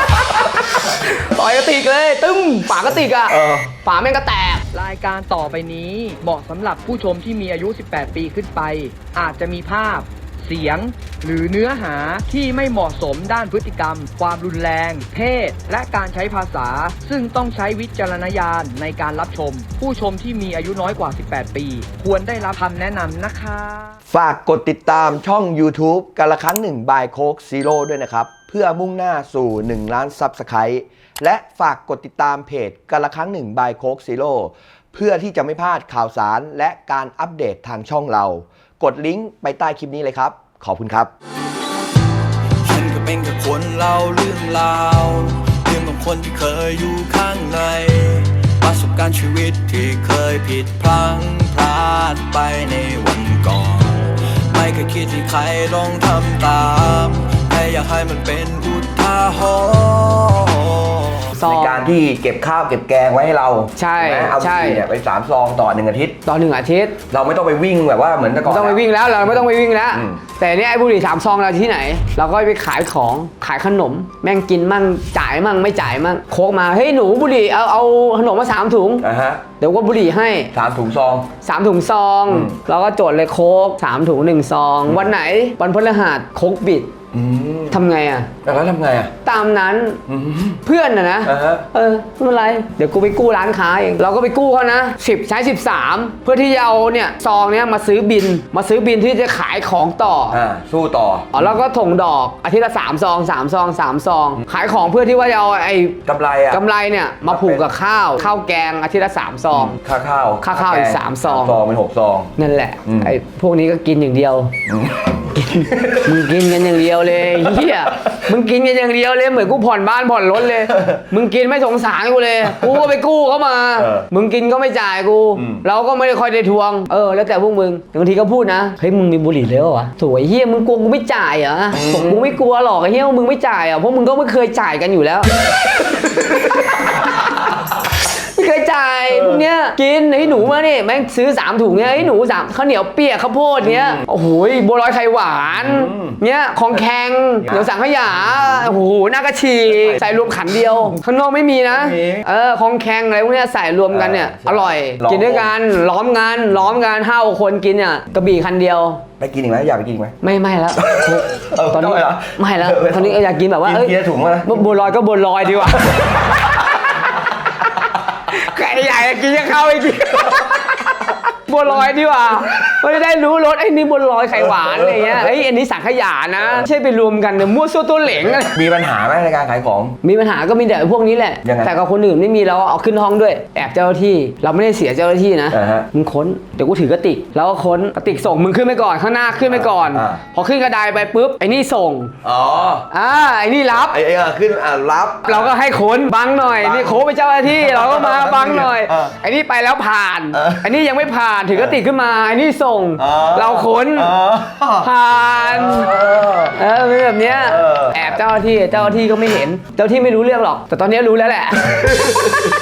ต่อยกระติกเลย ตึ้มปากกระติกอะเออ ปากแม่งก็แตก รายการต่อไปนี้เหมาะสำหรับผู้ชมที่มีอายุ 18 ปีขึ้นไป อาจจะมีภาพ เสียง หรือเนื้อหาที่ไม่เหมาะสมด้านพฤติกรรม ความรุนแรง เพศ และการใช้ภาษา ซึ่งต้องใช้วิจารณญาณในการรับชม ผู้ชมที่มีอายุน้อยกว่า 18 ปี ควรได้รับคำแนะนำนะคะ ฝากกดติดตามช่อง YouTube กันละครั้งหนึ่งบายโคกซีโร่ด้วยนะครับ เพื่อมุ่งหน้าสู่ 1 ล้านซับสไครต์และฝากกดติดตามเพจกันละครั้งหนึ่งบายโคกซีโร่ เพื่อที่จะไม่พลาดข่าวสารและการอัปเดตทางช่องเรา กดลิงก์ไปใต้คลิปนี้เลยครับ ขอบคุณครับฉันก็เป็นแค่คนเล่าเรื่องราวเรื่องของคนที่เคยอยู่ข้างใน ประสบการณ์ชีวิตที่เคยผิดพลังพลาดไปในวันก่อน ไม่เคยคิดที่ใครลองทำตาม แค่อยากให้มันเป็นอุทาหรณ์ ซอง ในการที่เก็บข้าวเก็บแกงไว้ให้เราใช่ไหมเอาใช่ ทีเนี่ยไปสามซองต่อหนึ่งอาทิตย์ตอนหนึ่งอาทิตย์เราไม่ต้องไปวิ่งแบบว่าเหมือนแต่ก่อนไม่ต้องไปวิ่งแล้วเราไม่ต้องไปวิ่งแล้ว อืม แต่เนี่ยไอ้บุหรี่สามซองเราที่ไหน เราก็ไปขายของขายขนม แม่งกินมั่งจ่ายมั่งไม่จ่ายมั่งโคกมาเฮ้ยหนูบุหรี่เอาเอาขนมมาสามถุง นะฮะเดี๋ยวก็บุหรี่ให้ สามถุงซอง สามถุงซอง อืมเราก็จดเลยโคกสามถุงหนึ่งซอง วันไหน วันพฤหัสโคกบิดอืมทำไงอะ แล้วทำไงอะ ตามนั้นอืม เพื่อนนะนะอ่าฮะ เออไม่เป็นไร เดี๋ยวกูไปกู้ร้านค้าเอง เราก็ไปกู้เขานะ10ใช้13 เพื่อที่จะเอาเนี่ยซองเนี้ยมาซื้อบินมาซื้อบินที่จะขายของต่อออ่าสู้ต่ออ๋อแล้วก็ถงดอกอาทิตย์ละ3ซอง3ซอง3ซอง ขายของเพื่อที่ว่าจะเอาไอ้กำไรอะกำไรเนี่ยมาผูกกับข้าวข้าวแกงอาทิตย์ละ3ซอง ค่าข้าวค่าข้าวอีกแงสามซอง ซองเป็นหกซอง นั่นแหละอืม ไอ้พวกนี้ก็กินอย่างเดียวอืมมึงกินกันอย่างเดียวเลยเฮียมึงกินกันอย่างเดียวเลยเหมือนกูผ่อนบ้านผ่อนรถเลย มึงกินไม่สงสารกูเลย กูก็ไปกู้เขามา เออมึงกินก็ไม่จ่ายกู อืม เราก็ไม่ได้ค่อยได้ทวง เออ แล้วแต่พวกมึงบางทีก็พูดนะ เฮ้ยมึงมีบุหรี่เลยเหรอวะโถไอ้เฮียมึงกลัวกูไม่จ่ายเหรอบอกมึงไม่กลัวหรอกไอ้เฮียว่ามึงไม่จ่ายเหรอะเพราะมึงก็ไม่เคยจ่ายกันอยู่แล้วไม่ เคยจ่ายพวกเนี้ยกินไอ้หนูมาเนี่ยแม่งซื้อสามถุงเนี่ยไอ้หนูสามข้าวเหนียวเปียกข้าวโพดเนี้ยโอ้โหบัวลอยไข่หวานอืมเนี้ยของแข็งเดี๋ยวสั่งขยะโอ้โหหน้ากระชีใส่รวมขันเดียวข้างนอกไม่มีนะไม่มีเออของแข็งอะไรพวกเนี้ยใส่รวมกันเนี่ยใช่อร่อยล้อมกินด้วยกันล้อมกันล้อมกันห้าหกคนกินเนี่ยกระบี่คันเดียวไปกินอีกไหมอยากไปกินอีกไหมไม่ไม่แล้วเออตอนนี้ไม่เหรอไม่แล้วเออตอนนี้อยากกินแบบว่ากินเอ้ยกินถุงมานะบัวลอยก็บัวลอยดีกว่า ใหญ่ๆกินยังเข้าอีก บัวลอยดีกว่าไม่ได้รู้รสไอ้นี่บัวลอยไข่หวานอะไรเงี้ยเอ้ยอันนี้สังขยานะไม่ใช่ไปรวมกันเดี๋ยวมั่วซั่วตัวเหลงอะไรมีปัญหาไหมในการขายของ มีปัญหาก็มีแต่พวกนี้แหละ ยังไงแต่กับคนอื่นไม่มีเราเอาขึ้นห้องด้วย แอบเจ้าหน้าที่ เราไม่ได้เสียเจ้าหน้าที่นะ อ่าฮะมึงค้น เดี๋ยวกูถือกระติก แล้วก็ค้นกระติกส่งมึงขึ้นไปก่อนข้างหน้าขึ้นไปก่อน อ่า พอขึ้นกระไดไปปุ๊บไอ้นี่ส่ง อ๋ออ่าไอ้นี่รับ ไอ้ไอ้เออขึ้นอ่ารับ เราก็ให้ค้นบังหน่อยบังนี่โค้ไปเจ้าหน้าที่เราก็มาบังหน่อยเออไอ้นี่ไปแล้วผ่านเออไอ้นี่ยังไม่ผ่านถือกระติกขึ้นมาไอ้นี่ส่ง อ๋อเราค้นอ๋อ ผ่านเออเออเป็นแบบเนี้ยเออแอบเจ้าหน้าที่เจ้าหน้าที่ก็ไม่เห็น เจ้าหน้าที่ไม่รู้เรื่องหรอก แต่ตอนนี้รู้แล้วแหละ